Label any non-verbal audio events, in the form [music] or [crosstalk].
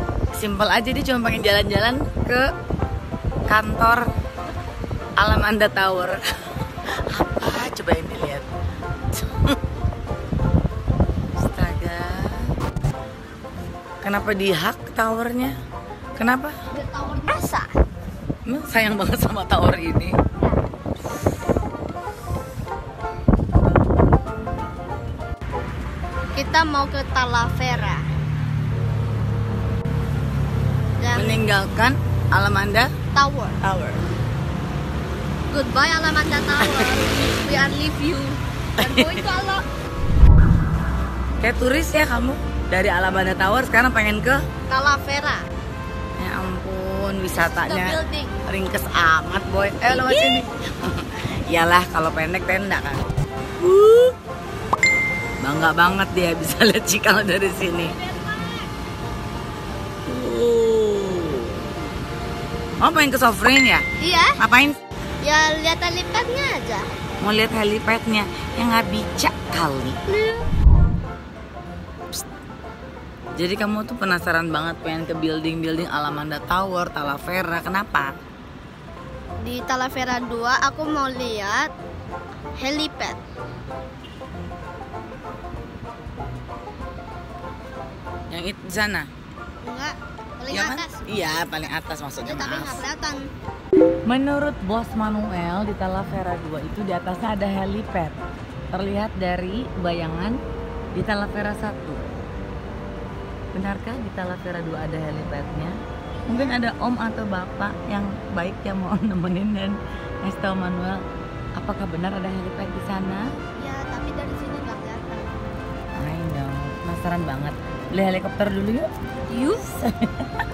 simpel aja dia cuma pengen jalan-jalan ke kantor Alamanda Tower. [laughs] Apa? Coba ini lihat. [laughs] Astaga. Kenapa dihak towernya? Kenapa? Tower NASA. Sayang banget sama tower ini. Kita mau ke Talavera. Dan Meninggalkan Alamanda Tower. Tower. Goodbye Alamanda Tower. We are leave you. And going to Kayak turis ya kamu dari Alamanda Tower sekarang pengen ke Talavera. Ya ampun, wisatanya ringkes amat, boy. Eh, lewat sini. [laughs] Iyalah, kalau pendek tenda kan. Uh. Bangga banget dia bisa [laughs] lihat Cikal dari sini. Uh. Oh, pengen ke Sovereign ya? Iya, Ngapain? ya lihat helipad-nya aja. Mau lihat helipadnya? Ya nggak bisa kali. Jadi kamu tuh penasaran banget pengen ke building-building Alamanda Tower, Talavera. Kenapa? Di Talavera 2 aku mau lihat helipad. Yang itu di sana? Enggak, paling kan? atas. Iya, paling atas maksudnya. Ya, tapi nggak kelihatan. Menurut Bos Manuel di Talavera 2 itu di atasnya ada helipad. Terlihat dari bayangan di Talavera 1. Benarkah di Talavera 2 ada helipadnya? Mungkin ada om atau bapak yang baik yang mau [laughs] nemenin dan ngasih tahu Manuel apakah benar ada helipad di sana? Ya, tapi dari sini nggak kelihatan. I know, penasaran banget. Beli helikopter dulu yuk. Yuk.